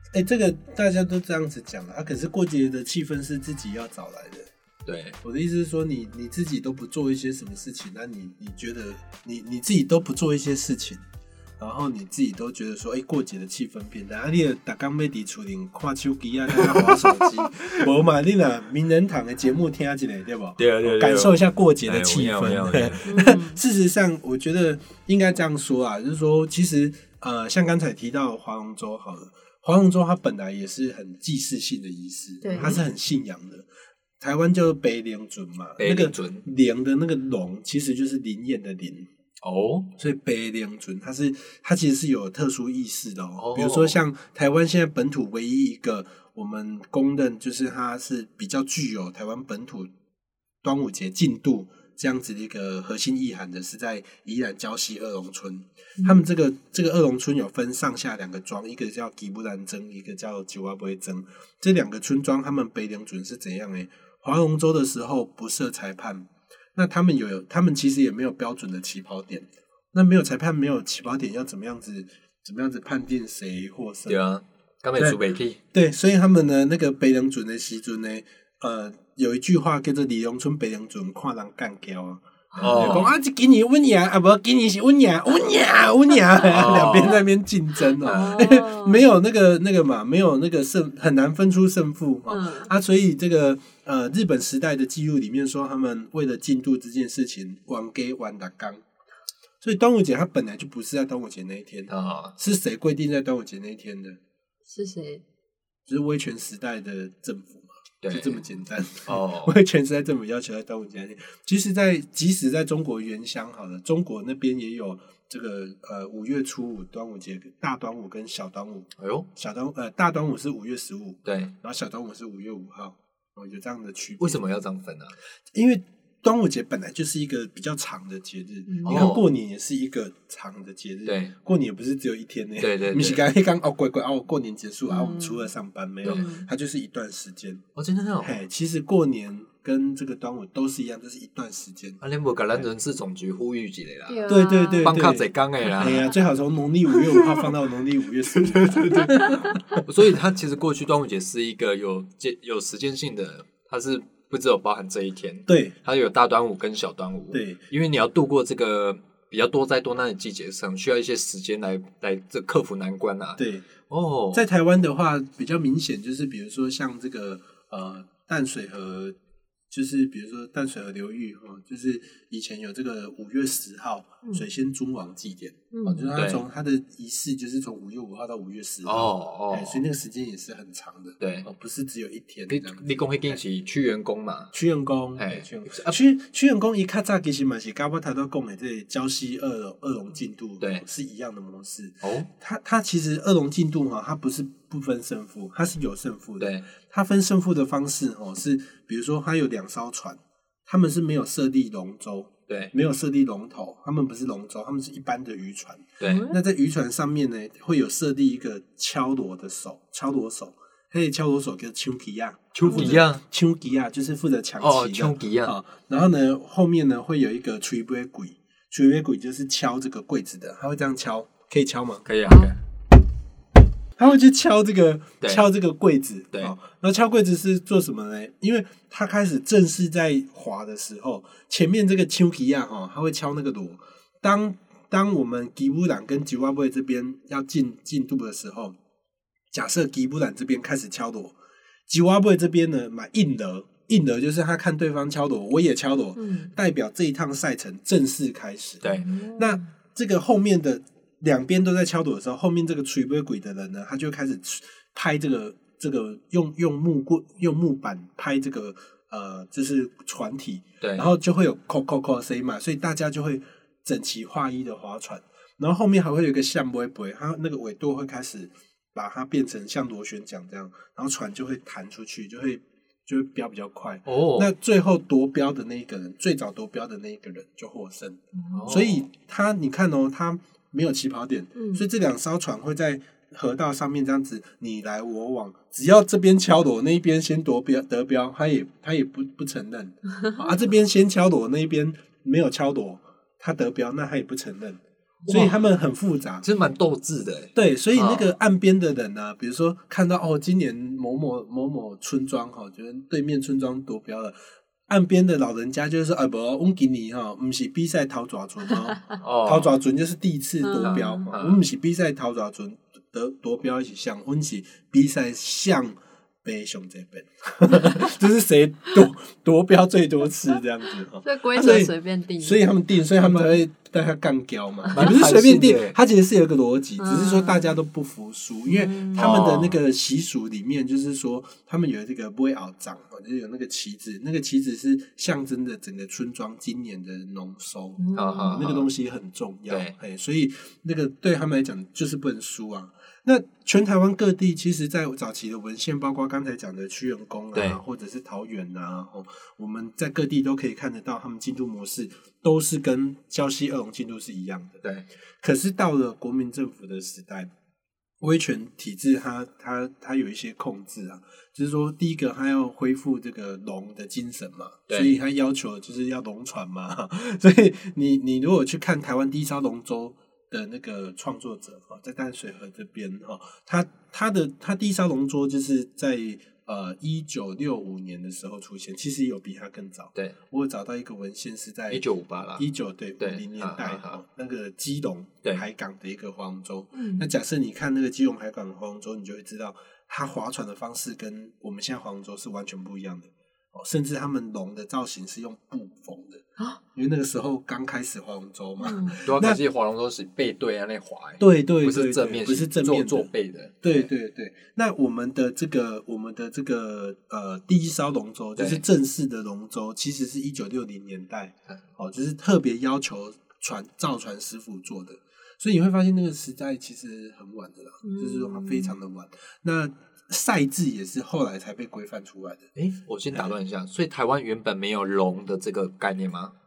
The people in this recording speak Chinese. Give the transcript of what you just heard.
哎、这个大家都这样子讲啊，可是过节的气氛是自己要找来的。对，我的意思是说你，你自己都不做一些什么事情，那你你觉得你你自己都不做一些事情，然后你自己都觉得说，哎、过节的气氛变淡，啊，你的打刚被抵触你看手机啊，在那滑手机， 我嘛，你若名人堂的节目听一下对不？对啊对啊对啊感受一下过节的 气哎我要我要 我要氛。嗯事实上，我觉得应该这样说啊，就是说，其实呃，像刚才提到划龙舟好了，划龙舟它本来也是很祭祀性的仪式对，它是很信仰的。台湾叫北灵准嘛，北那岭个准灵的那个龙其实就是灵验的灵，哦，所以北灵准它是它其实是有特殊意思的哦。哦比如说像台湾现在本土唯一一个我们公认就是它是比较具有台湾本土端午节进度这样子的一个核心意涵的，是在宜兰礁溪二龙村。嗯他们这个这个二龙村有分上下两个庄，一个叫吉布兰镇，一个叫吉瓦不会镇。这两个村庄，他们北领准是怎样呢？划龙舟的时候不设裁判，那他们有，他们其实也没有标准的起跑点。那没有裁判，没有起跑点，要怎么样子，怎么样子判定谁获胜对？啊，刚才对苏北屁，对，所以他们的那个北凉准的习准呢，呃，有一句话叫做“李龙村北凉准看人干掉啊”，哦就讲啊，这今年温雅啊，不，今年是温雅，温雅，温雅，哦嗯 两边在那边竞争哦，哦 没有那个那个嘛，没有那个胜，很难分出胜负嘛。嗯啊，所以这个呃，日本时代的记录里面说，他们为了进度这件事情，玩给玩打刚。所以端午节它本来就不是在端午节那一天，啊，是谁规定在端午节那一天的？是谁？就是威权时代的政府嘛，对，就这么简单。 哦，威权时代政府要求在端午节那天，其实在，即使在中国原乡好了，中国那边也有这个呃五月初五端午节、大端午跟小端午，哎呦，小端午呃大端午是五月十五，对，然后小端午是五月五号，哦有这样的区别。为什么要这样分啊？因为端午节本来就是一个比较长的节日，嗯你看哦过年也是一个长的节日，对，过年也不是只有一天呢、对对对不是刚刚哦乖乖哦，过年结束啊，嗯我们初二上班没有嗯，它就是一段时间。哦，真的哦，嘿，其实过年跟这个端午都是一样，这是一段时间。啊，恁无甲咱人事总局呼吁一下啦，啊对对对放较侪工诶啦哎。呀，最好从农历五月五号放到农历五月十五。 所以它其实过去端午节是一个有节有时间性的，它是不只有包含这一天，对它有大端午跟小端午。，对因为你要度过这个比较多灾多难的季节上，需要一些时间来来这克服难关啊。，对，哦，在台湾的话，比较明显就是，比如说像这个呃淡水河，就是比如说淡水河流域哈、哦，就是以前有这个五月十号嗯水仙尊王祭典，哦，就是嗯，它对从它的仪式就是从五月五号到五月十哦号，哦哎，，所以那个时间也是很长的，对哦，不是只有一天这你样子。你讲迄间是屈原宫嘛？屈原公，哎哎，屈原公，屈屈原公一较早其实嘛是甲我头都讲的，这胶西二龙二龙进度对是一样的模式。哦，它它其实二龙进度哈，它不是不分胜负，它是有胜负的。对，它分胜负的方式哦，是比如说它有两艘船，他们是没有设立龙舟，对，没有设立龙头，他们不是龙舟，他们是一般的渔船。对，那在渔船上面呢，会有设立一个敲锣的手，敲锣手，嘿，敲锣手叫啊丘吉亚，丘吉亚丘吉亚啊就是负责抢哦，旗的。丘吉亚，啊，然后呢，后面呢会有一个捶杯鬼，捶杯鬼就是敲这个柜子的，他会这样敲，可以敲吗？可以啊，好可以啊他会去敲这个对敲这个柜子，对哦然后敲柜子是做什么呢？因为他开始正式在滑的时候，前面这个丘吉亚哈，他会敲那个锣。当当我们吉布朗跟吉瓦布这边要进进度的时候，假设吉布朗这边开始敲锣，吉瓦布这边呢买硬的，硬的就是他看对方敲锣，我也敲锣，嗯代表这一趟赛程正式开始。对，那这个后面的两边都在敲锣的时候，后面这个捶杯鬼的人呢，他就开始拍这个这个用用木棍用木板拍这个呃，就是船体，对，然后就会有扣扣扣声音嘛，所以大家就会整齐划一的划船，然后后面还会有一个像不会不会，它那个呃尾舵会开始把它变成像螺旋桨这样，然后船就会弹出去，就会就会飙比较快。哦，那最后夺标的那一个人，最早夺标的那一个人就获胜。哦所以它你看哦，它没有起跑点，嗯所以这两艘船会在河道上面这样子你来我往，只要这边敲锣，那一边先夺标得标，他也他也不不承认啊，这边先敲锣，那一边没有敲锣。他得标，那他也不承认，所以他们很复杂。其实蛮斗志的欸，对，所以那个岸边的人呢、比如说看到哦，今年某某某某村庄哈、觉得对面村庄夺标了，岸边的老人家就是说，哎不，我们给你哈，不是比赛头抓村哦，哦，头爪准就是第一次夺标嗯嘛，嗯我们不是比赛头爪准得夺标一起向，我们是比赛向北熊这边， 就是谁夺夺标最多次这样子哈。这规所则以随便定，所以他们定，所以他们才会带他干掉嘛。蛮也不是随便定弹性的，他其实是有一个逻辑，只是说嗯大家都不服输，因为他们的那个习俗里面，就是说他们有这个不会熬涨，就是有那个旗子，那个旗子是象征着整个村庄今年的农收，嗯好好那个东西很重要对，哎，所以那个对他们来讲就是不能输啊。那全台湾各地，其实，在早期的文献，包括刚才讲的屈原宫对啊，或者是桃园啊，哦，我们在各地都可以看得到，他们进度模式都是跟胶西二龙进度是一样的。对，可是到了国民政府的时代，威权体制它它它有一些控制啊，就是说第一个它要恢复这个龙的精神嘛，对所以它要求就是要龙船嘛， 所以你你如果去看台湾第一艘龙舟的那个创作者啊，在淡水河这边哈，他他的他第一艘龙舟就是在。呃，一九六五年的时候出现，其实有比他更早。对，我有找到一个文献是在一九五八啦，哎一九对五啊对零年啊代啊啊哦，那个基隆对海港的一个黄州。嗯那假设你看那个基隆海港的黄州，你就会知道它划船的方式跟我们现在黄州是完全不一样的。哦，甚至他们龙的造型是用布缝的啊，因为那个时候刚开始黄州嘛。嗯对啊，可是划龙舟是背对啊那划欸，对对对，不是正对面，不是正面坐的坐背的，对对对，那我们的这个我们的这个呃第一艘龙舟，就是对正式的龙舟，其实是一九六零年代嗯，哦，就是特别要求船造船师傅做的，所以你会发现那个时代其实很晚的啦，就是说嗯非常的晚。那赛制也是后来才被规范出来的，哎，我先打断一下，所以台湾原本没有龙的这个概念吗？